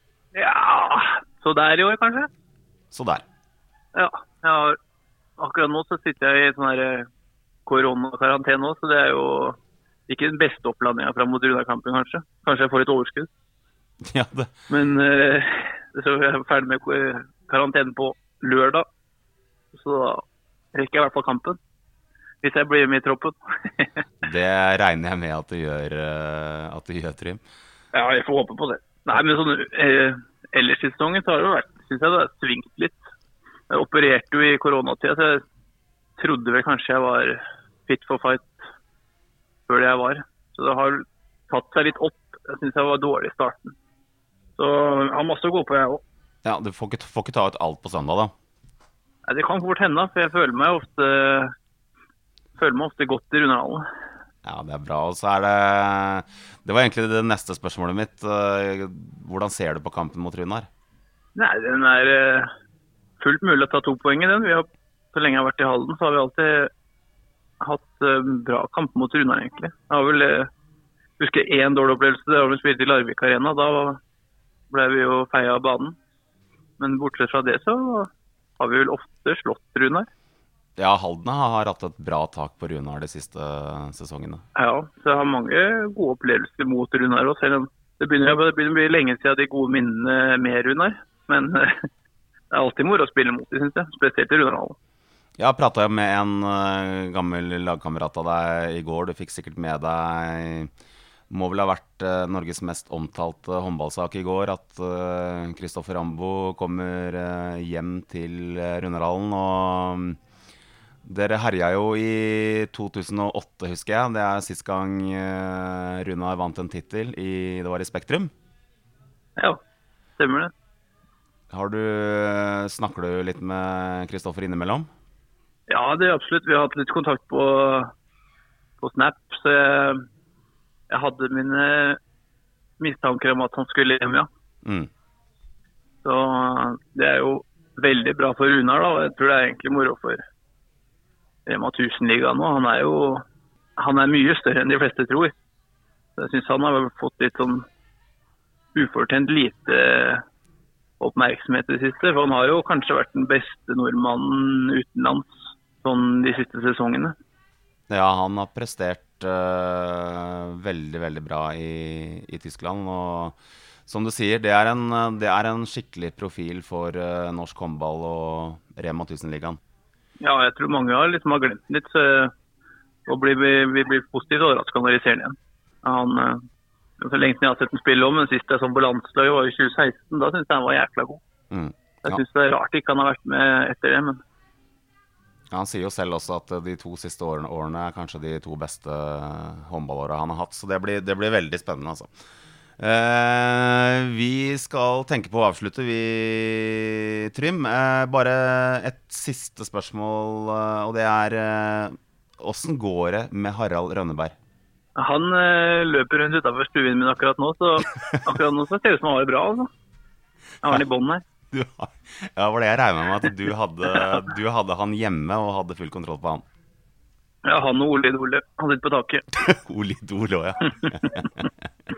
Ja, så der i år, kanskje. Så der. Ja. Har, akkurat nå så sitter jeg i sånn her eh, koronakarantene òg, så det er jo ikke den beste opplandinga fram mot Runar-kampen, kanskje. Kanskje jeg får litt overskudd. Ja, det, Men eh, så er jeg ferdig med karantene på lørdag, så da rekker jeg i hvert fall kampen. Hvis jeg blir med i troppen. det regner jeg med at du gjør, eh, at du gjør Trym. Ja, jeg får håpe på det. Nei, men sånn eh, ellers i sesongen så har det jo vært, synes jeg det har svingt litt. Jeg opererte jo i koronatida, så jeg trodde vel kanskje jeg var fit for fight før det jeg var. Så det har tatt seg litt opp. Jeg syns jeg var dårlig i starten. Så jeg har masse å gå på, jeg òg. Ja, Du får ikke, får ikke ta ut alt på søndag, da. Det kan fort hende, for jeg føler meg ofte føler meg ofte godt i rundhallen. Ja, det er bra. Og så er det Det var egentlig det neste spørsmålet mitt. Eh, Hvordan ser du på kampen mot Runar? Nei, den er eh, fullt mulig å ta to poeng i den. Vi har, så lenge jeg har vært i Halden, så har vi alltid hatt eh, bra kamper mot Runar, egentlig. Jeg har vel eh, husker én dårlig opplevelse. Det var da vi spilte i Larvik Arena. Da ble vi jo feia av banen. Men bortsett fra det så har vi vel ofte slått Runar. Ja, Halden har hatt et bra tak på Runar de siste sesongene. Ja, så jeg har mange gode opplevelser mot Runar òg, selv om det begynner, det begynner å bli lenge siden de gode minnene med Runar. Men det er alltid moro å spille mot dem, syns jeg. Spesielt i Runarhallen. Jeg prata med en eh, gammel lagkamerat av deg i går. Du fikk sikkert med deg Må vel ha vært eh, Norges mest omtalte håndballsak i går. At Kristoffer Rambo kommer eh, hjem til Runarhallen. Og dere herja jo i 2008, husker jeg. Det er sist gang eh, Runar vant en tittel. Det var i Spektrum. Ja, stemmer det. Har du, snakker du litt med Kristoffer innimellom? Ja, det er absolutt. Vi har hatt litt kontakt på, på Snap, så jeg, jeg hadde mine mistanker om at han skulle hjem, ja. Mm. Så det er jo veldig bra for Runar, da. Jeg tror det er egentlig moro for Rema 1000-ligaen nå. Han er jo han er mye større enn de fleste tror. Så jeg syns han har fått litt sånn ufortjent lite oppmerksomhet i det siste. For han har jo kanskje vært den beste nordmannen utenlands sånn de siste sesongene. Ja, han har prestert uh, veldig, veldig bra i, i Tyskland. Og som du sier, det er en, det er en skikkelig profil for uh, norsk håndball og Rema 1000-ligaen. Ja, jeg tror mange har liksom har glemt litt. Så, og blir, vi, blir positivt overraska når vi ser ham igjen. Han, uh, så lenge siden jeg har sett ham spille om, men sist jeg så på landslaget var i 2016. Da syns jeg han var jækla god. Mm. Jeg Ja. syns det er rart ikke han har vært med etter det, men Ja, han sier jo selv også at de to siste årene, årene er kanskje de to beste håndballåra han har hatt. Så det blir, det blir veldig spennende, altså. Eh, vi skal tenke på å avslutte, vi, Trym. Eh, bare et siste spørsmål, eh, og det er eh, går det med Harald Rønneberg? han eh, løper rundt utafor stuen min akkurat nå, så akkurat nå så ser det ut som han har det bra. altså. Jeg har han i bånd her. Du, har- ja, var det jeg regna med at du hadde, du hadde han hjemme og hadde full kontroll på han. Ja, han og Ole Dole. Han sitter på taket. Ole Dole òg, ja.